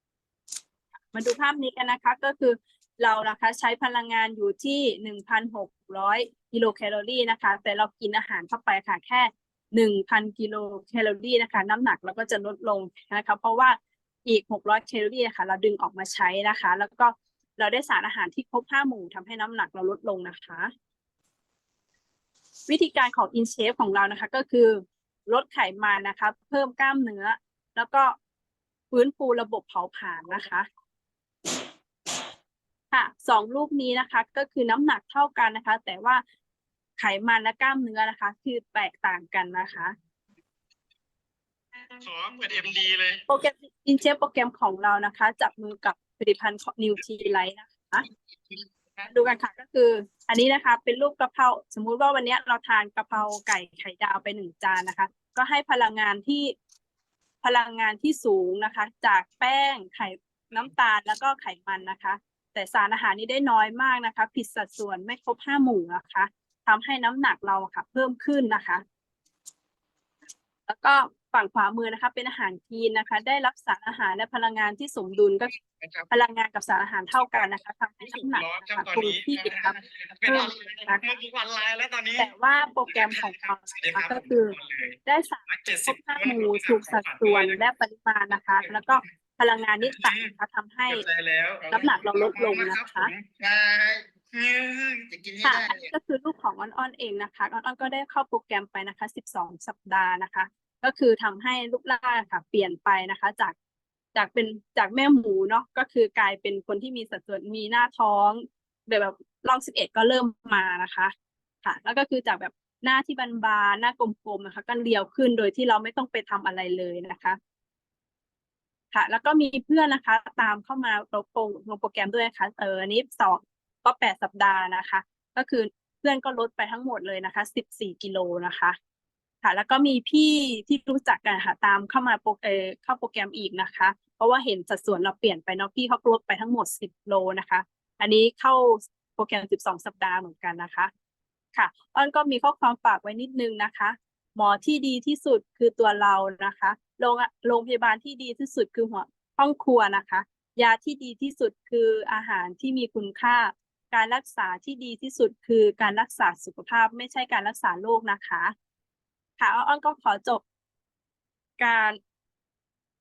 มาดูภาพนี้กันนะคะก็คือ เรานะคะใช้พลังงานอยู่ที่หนึ่งพันหกร้อยกิโลแคลอรี่นะคะ แต่เรากินอาหารเข้าไปค่ะแค่หนึ่งพันกิโลแคลอรี่นะคะ น้ำหนักเราก็จะลดลงนะคะ เพราะว่าอีกหกร้อยแคลอรี่นะคะเราดึงออกมาใช้นะคะ แล้วก็เราได้สารอาหารที่ครบห้าหมู่ทำให้น้ำหนักเราลดลงนะคะ วิธีการของ InShape ของเรานะคะก็คือลดไขมันนะคะ เพิ่มกล้ามเนื้อ แล้วก็ฟื้นฟูระบบเผาผลาญนะคะ ค่ะสองรูปนี้นะคะ ก็คือน้ำหนักเท่ากันนะคะ แต่ว่าไขมันและกล้ามเนื้อนะคะ คือแตกต่างกันนะคะขอเปิดเอ็มดีเลย โปรแกรม InShape โปรแกรมของเรานะคะ จับมือกับผลิตภัณฑ์ของ New T Light นะคะดูกันค่ะก็คือ อันนี้นะคะ เป็นรูปกะเพราสมมุติว่าวันเนี้ยเราทานกะเพราไก่ไข่ดาวไปหนึ่งจานนะคะ ก็ให้พลังงานที่พลังงานที่สูงนะคะ จากแป้งไข่น้ำตาลแล้วก็ไขมันนะคะ แต่สารอาหารนี้ได้น้อยมากนะคะ ผิดสัดส่วนไม่ครบห้าหมู่นะคะทำให้น้ำหนักเราอะค่ะ เพิ่มขึ้นนะคะ แล้วก็ฝั่งขวามือนะคะ เป็นอาหารคีนนะคะ ได้รับสารอาหารและพลังงานที่สมดุลก็นะครับพลังงานกับสารอาหารเท่ากันนะคะทำให้น้ำหนักร้อนนะครับคะตอนคงนี้ที่ครับเป็นออนไลน์นะครับเมื่อกี้ออนไลน์แล้วตอนนี้แต่ว่าโปรแกรมของเราสวัสดีนะรับคะก็คือได้สารเจ็ดครสิบบห้าหมู่ถูกสัดส่วนและปริมาณนะคะ แล้วก็ พลังงานนิดต่ำนะคะทำให้ใจแล้วน้ำหนักเราลดลงนะคะ ใช่จะกินให้ค่ะได้อันนี้ก็คือลูกของอ้อนอ้อนเองนะคะอ้อนอ้อนก็ได้เข้าโปรแกรมไปนะคะ 12 สัปดาห์นะคะ ก็คือทำให้ลูกล่างค่ะ เปลี่ยนไปนะคะ จากจากเป็นจากแม่หมูเนาะก็คือกลายเป็นคนที่มีสัดส่วนมีหน้าท้องแบบแบบร่องสิบเอ็ดก็เริ่มมานะคะ ค่ะ แล้วก็คือจากแบบหน้าที่บานๆหน้ากลมๆนะคะ ก็เรียวขึ้นโดยที่เราไม่ต้องไปทำอะไรเลยนะคะ ค่ะ แล้วก็มีเพื่อนนะคะ ตามเข้ามาลงโปรลงโปรแกรมด้วยนะคะเอออันนี้สองก็แปดสัปดาห์นะคะ ก็คือเพื่อนก็ลดไปทั้งหมดเลยนะคะสิบสี่กิโลนะคะ ค่ะ แล้วก็มีพี่ที่รู้จักกันค่ะตามเข้ามาโปรเออเข้าโปรแกรมอีกนะคะ เพราะว่าเห็นสัดส่วนเราเปลี่ยนไปเนาะพี่เขาลดไปทั้งหมดสิบโลนะคะ อันนี้เข้าโปรแกรมสิบสองสัปดาห์เหมือนกันนะคะ ค่ะ อ้อนก็มีข้อความฝากไว้นิดนึงนะคะ หมอที่ดีที่สุดคือตัวเรานะคะโรงโรงพยาบาลที่ดีที่สุดคือหัวห้องครัวนะคะ ยาที่ดีที่สุดคืออาหารที่มีคุณค่า การรักษาที่ดีที่สุดคือการรักษาสุขภาพไม่ใช่การรักษาโรคนะคะค่ะอ้อนก็ขอจบการ